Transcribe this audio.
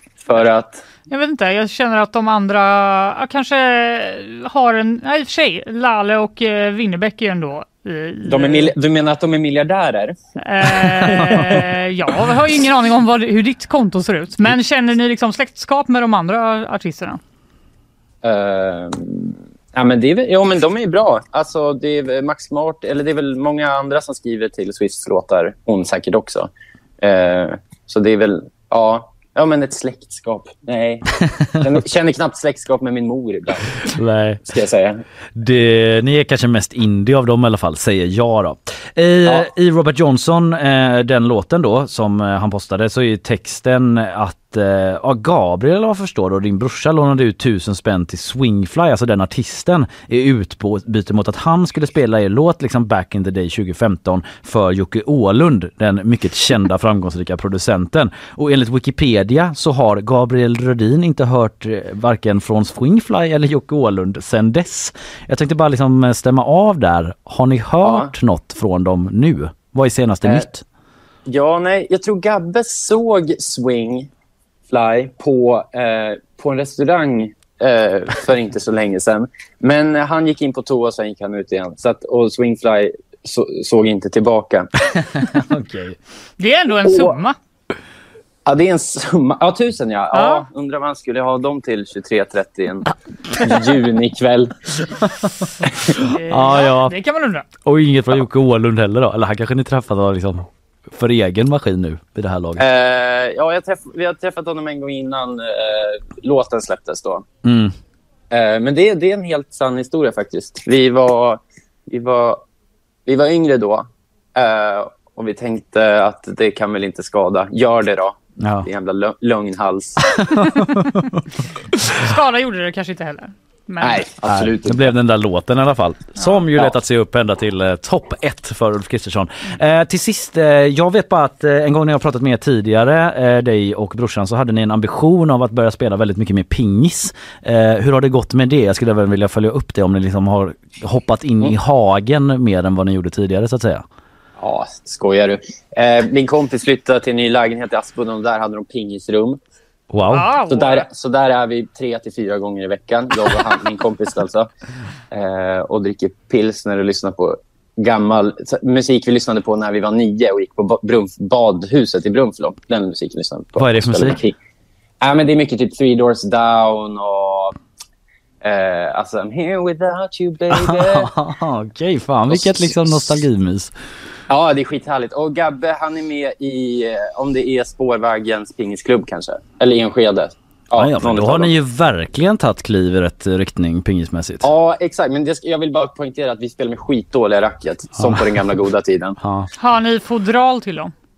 För att... Jag vet inte, jag känner att de andra ja, kanske har en... Nej, i och för sig, Lalle och eh, Winnerbäck är ju ändå... eh, De är mil- du menar att de är miljardärer? Eh, jag har ju ingen aning om vad, hur ditt konto ser ut. Men känner ni liksom släktskap med de andra artisterna? Eh, ja, men det är väl, jo, men de är ju bra. Alltså, det är väl Max Mart, eller det är väl många andra som skriver till Swifts låtar. Hon säkert också. Eh, så det är väl, ja. Ja, men ett släktskap. Nej. Känner, känner knappt släktskap med min mor ibland, Nej. ska jag säga. Det, ni är kanske mest indie av dem i alla fall, säger jag då. I, eh, i Robert Johnson, eh, den låten då som eh, han postade, så är ju texten att eh, ja, Gabriel eller vad jag förstår då, din brorsa lånade ut tusen spänn till Swingfly, alltså den artisten, i utbyte mot att han skulle spela er låt liksom back in the day 2015 för Jocke Åhlund, den mycket kända framgångsrika producenten. Och enligt Wikipedia så har Gabriel Rödin inte hört eh, varken från Swingfly eller Jocke Åhlund sen dess. Jag tänkte bara liksom eh, stämma av där. Har ni hört något från dem nu? Vad är senaste Eh, nytt? Ja, nej. Jag tror Gabbe såg Swing Fly på, eh, på en restaurang eh, för inte så länge sedan. Men han gick in på toa och sen gick han ut igen. Så att, och Swing Fly så, såg inte tillbaka. Det är ändå en Åh. summa. Ja, det är en summa. Ja, tusen ja. ja. Ja. Undrar vad han skulle ha dem till 23.30 en junikväll. Ja, ja. Det kan man undra. Och inget från Jocke Åhlund heller då? Eller han kanske ni träffat av liksom för egen maskin nu vid det här laget? Eh, ja, jag träff, vi har träffat honom en gång innan eh, låten släpptes. då. Mm. Eh, Men det, det är en helt sann historia faktiskt. Vi var, vi var, vi var yngre då eh, och vi tänkte att det kan väl inte skada. Gör det då. Ja. Jävla lö- lögnhals. Skada gjorde det kanske inte heller. Men absolut Det blev den där låten i alla fall. Som ju Ja. letat sig upp ända till eh, topp ett för Ulf Kristersson. Eh, till sist, eh, jag vet bara att eh, en gång när jag pratat med er tidigare, eh, dig och brorsan, så hade ni en ambition av att börja spela väldigt mycket mer pingis. Eh, hur har det gått med det? Jag skulle även vilja följa upp det om ni liksom har hoppat in i hagen mer än vad ni gjorde tidigare så att säga. Ja, skojar du. Eh, min kompis flyttade till en ny lägenhet i Aspudden och där hade de pingisrum. Wow. Så, där, så där är vi tre till fyra gånger i veckan, jag och han, min kompis alltså. Eh, och dricker pilsner och lyssnar på gammal så- musik vi lyssnade på när vi var nio och gick på ba- Brunf, badhuset i Brunflo. Den musiken lyssnade vi på. Vad är det för musik? Ja, men det är mycket typ Three Doors Down och... Eh, alltså, I'm here without you baby. Okej, fan vilket liksom nostalgimys. Ja, det är skithärligt. Och Gabbe, han är med i, eh, om det är Spårvägens pingisklubb kanske. Eller Enskede. Ja, ja, men någon då utav har ni dem. ju verkligen tagit kliv i rätt eh, riktning pingismässigt. Ja, exakt. Men det, ska- jag vill bara poängtera att vi spelar med skitdåliga racket. Som Ja. på den gamla goda tiden. Har ni fodral till dem?